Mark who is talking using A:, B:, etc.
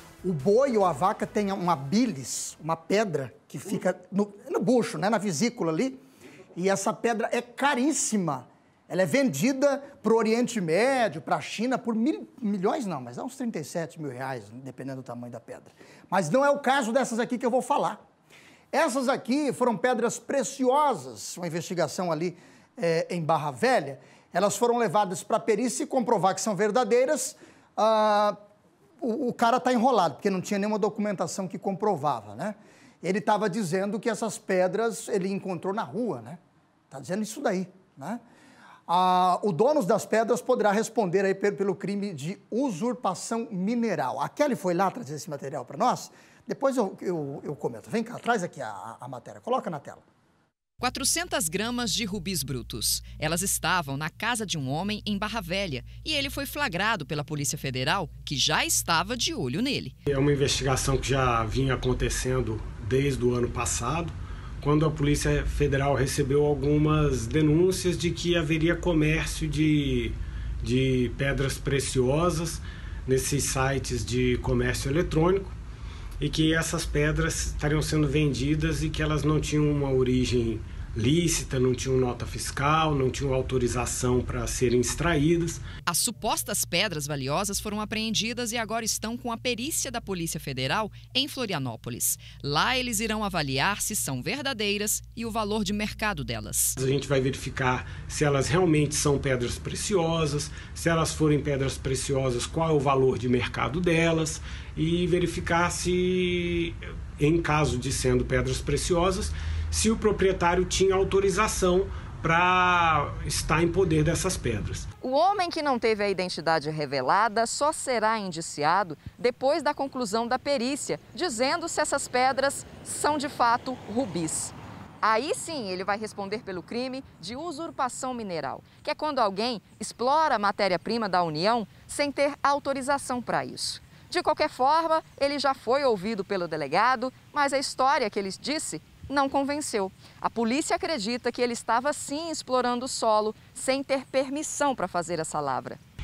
A: O boi ou a vaca tem uma bilis, uma pedra que fica no, no bucho, né? na vesícula ali. E essa pedra é caríssima. Ela é vendida para o Oriente Médio, para a China, por mil, milhões, não, mas dá uns 37 mil reais, dependendo do tamanho da pedra. Mas não é o caso dessas aqui que eu vou falar. Essas aqui foram pedras preciosas, uma investigação ali é, em Barra Velha. Elas foram levadas para a perícia e comprovar que são verdadeiras. Ah, o, o, cara está enrolado, porque não tinha nenhuma documentação que comprovava, né? Ele estava dizendo que essas pedras ele encontrou na rua, né? Está dizendo isso daí, né? Ah, o dono das pedras poderá responder aí pelo crime de usurpação mineral. A Kelly foi lá trazer esse material para nós. Depois eu, eu, eu, comento. Vem cá, traz aqui a, a matéria. Coloca na tela.
B: 400 gramas de rubis brutos. Elas estavam na casa de um homem em Barra Velha e ele foi flagrado pela Polícia Federal, que já estava de olho nele.
C: É uma investigação que já vinha acontecendo desde o ano passado quando a Polícia Federal recebeu algumas denúncias de que haveria comércio de, de pedras preciosas nesses sites de comércio eletrônico e que essas pedras estariam sendo vendidas e que elas não tinham uma origem lícita, não tinham nota fiscal, não tinham autorização para serem extraídas.
B: As supostas pedras valiosas foram apreendidas e agora estão com a perícia da Polícia Federal em Florianópolis. Lá eles irão avaliar se são verdadeiras e o valor de mercado delas.
C: A gente vai verificar se elas realmente são pedras preciosas, se elas forem pedras preciosas, qual é o valor de mercado delas e verificar se, em caso de sendo pedras preciosas, se o proprietário tinha autorização para estar em poder dessas pedras.
B: O homem que não teve a identidade revelada só será indiciado depois da conclusão da perícia, dizendo se essas pedras são de fato rubis. Aí sim ele vai responder pelo crime de usurpação mineral, que é quando alguém explora a matéria-prima da União sem ter autorização para isso. De qualquer forma, ele já foi ouvido pelo delegado, mas a história que ele disse não convenceu. A polícia acredita que ele estava sim explorando o solo sem ter permissão para fazer essa lavra.